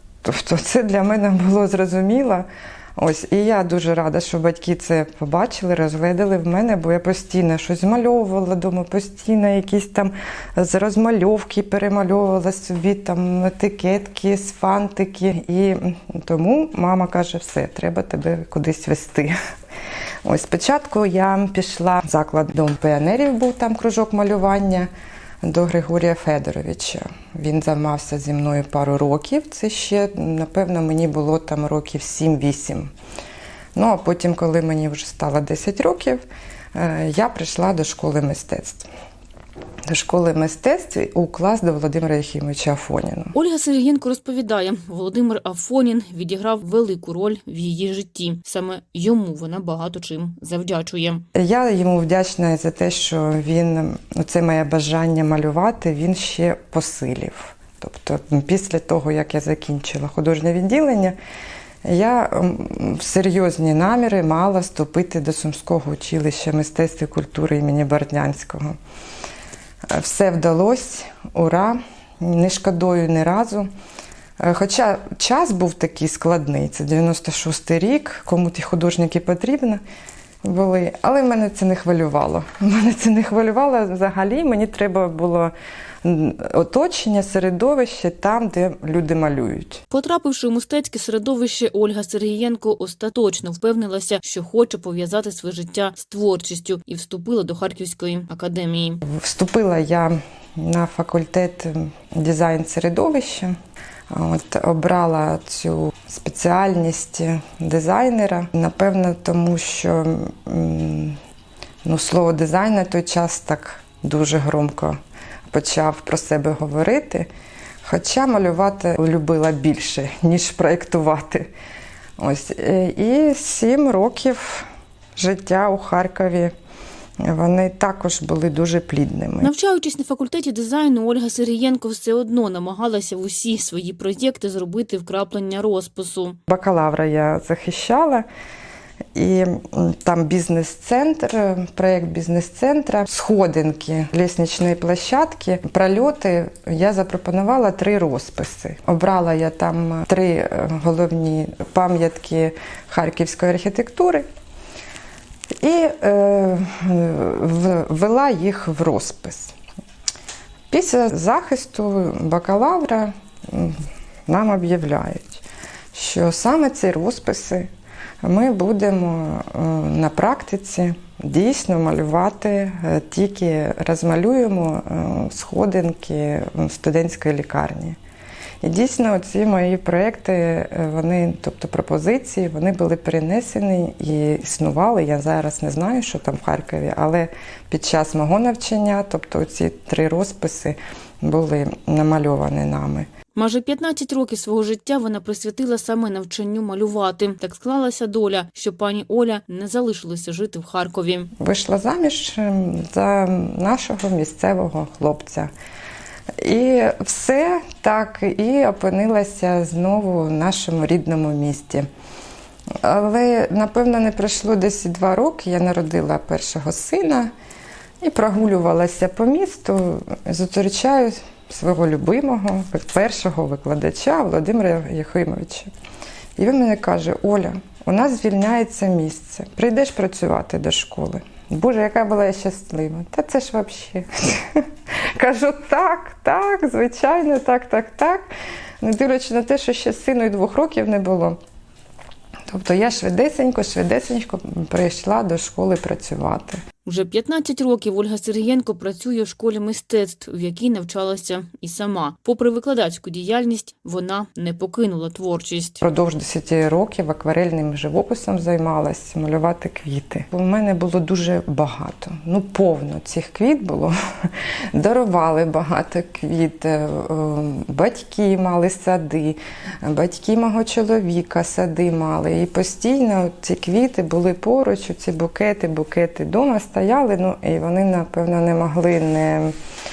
Тобто це для мене було зрозуміло. Ось, і я дуже рада, що батьки це побачили, розглядали в мене, бо я постійно щось змальовувала вдома, постійно якісь там з розмальовки перемальовувала собі там етикетки, фантики. І тому мама каже, все, треба тебе кудись вести. Ось спочатку я пішла в заклад Дом піонерів, був там кружок малювання до Григорія Федоровича. Він займався зі мною пару років. Це ще, напевно, мені було там років 7-8. Ну, а потім, коли мені вже стало 10 років, е, я прийшла до школи мистецтв. До школи мистецтв у клас до Володимира Єхімовича Афоніна. Ольга Сергієнко розповідає, Володимир Афонін відіграв велику роль в її житті. Саме йому вона багато чим завдячує. Я йому вдячна за те, що він це моє бажання малювати, він ще посилів. Тобто, після того, як я закінчила художнє відділення, я в серйозні наміри мала вступити до Сумського училища мистецтв і культури імені Бортнянського. Е, Все вдалося, ура, не шкодую ні разу. Е, Хоча час був такий складний, це 96-й рік, кому ті художники потрібні були, але мене це не хвилювало. Мене це не хвилювало взагалі. Мені треба було оточення, середовище там, де люди малюють. Потрапивши у мистецьке середовище, Ольга Сергієнко остаточно впевнилася, що хоче пов'язати своє життя з творчістю і вступила до Харківської академії. Вступила я на факультет дизайн середовища. От обрала цю спеціальність дизайнера. Напевно, тому що ну, слово дизайн на той час так дуже громко почав про себе говорити. Хоча малювати любила більше, ніж проєктувати. Ось. І сім років життя у Харкові вони також були дуже плідними. Навчаючись на факультеті дизайну, Ольга Сергієнко все одно намагалася в усі свої проєкти зробити вкраплення розпису. Бакалавра я захищала. І там бізнес-центр, е, проєкт бізнес-центра, сходинки лісничної площадки, прольоти. Я запропонувала три розписи. Обрала я там три е, головні пам'ятки харківської архітектури і е, ввела їх в розпис. Після захисту бакалавра нам об'являють, що саме ці розписи ми будемо е, на практиці дійсно малювати, е, тільки розмалюємо е, сходинки студентської лікарні. І дійсно, ці мої проекти, е, вони, тобто пропозиції, вони були перенесені і існували. Я зараз не знаю, що там в Харкові, але під час мого навчання, тобто ці три розписи були намальовані нами. Майже 15 років свого життя вона присвятила саме навчанню малювати. Так склалася доля, що пані Оля не залишилася жити в Харкові. Вийшла заміж ем, за нашого місцевого хлопця. І все так і опинилася знову в нашому рідному місті. Але, напевно, не пройшло десь два роки. Я народила першого сина і прогулювалася по місту, зустрічаю свого любимого, першого викладача Володимира Єхимовича. І він мені каже: Оля, у нас звільняється місце. Прийдеш працювати до школи. Боже, яка була я щаслива. Та це ж взагалі. Кажу, так, так, звичайно, так, так, так. Не дивлячись на те, що ще сину і двох років не було. Тобто я швидесенько, швидесенько прийшла до школи працювати. Уже 15 років Ольга Сергієнко працює в школі мистецтв, в якій навчалася і сама. Попри викладацьку діяльність, вона не покинула творчість. Продовж 10 років акварельним живописом займалася, малювати квіти. У мене було дуже багато, ну повно цих квіт було. Дарували багато квіт. е, Батьки мали сади, батьки мого чоловіка сади мали. І постійно ці квіти були поруч, ці букети, букети дома стояли, ну і вони, напевно, не могли не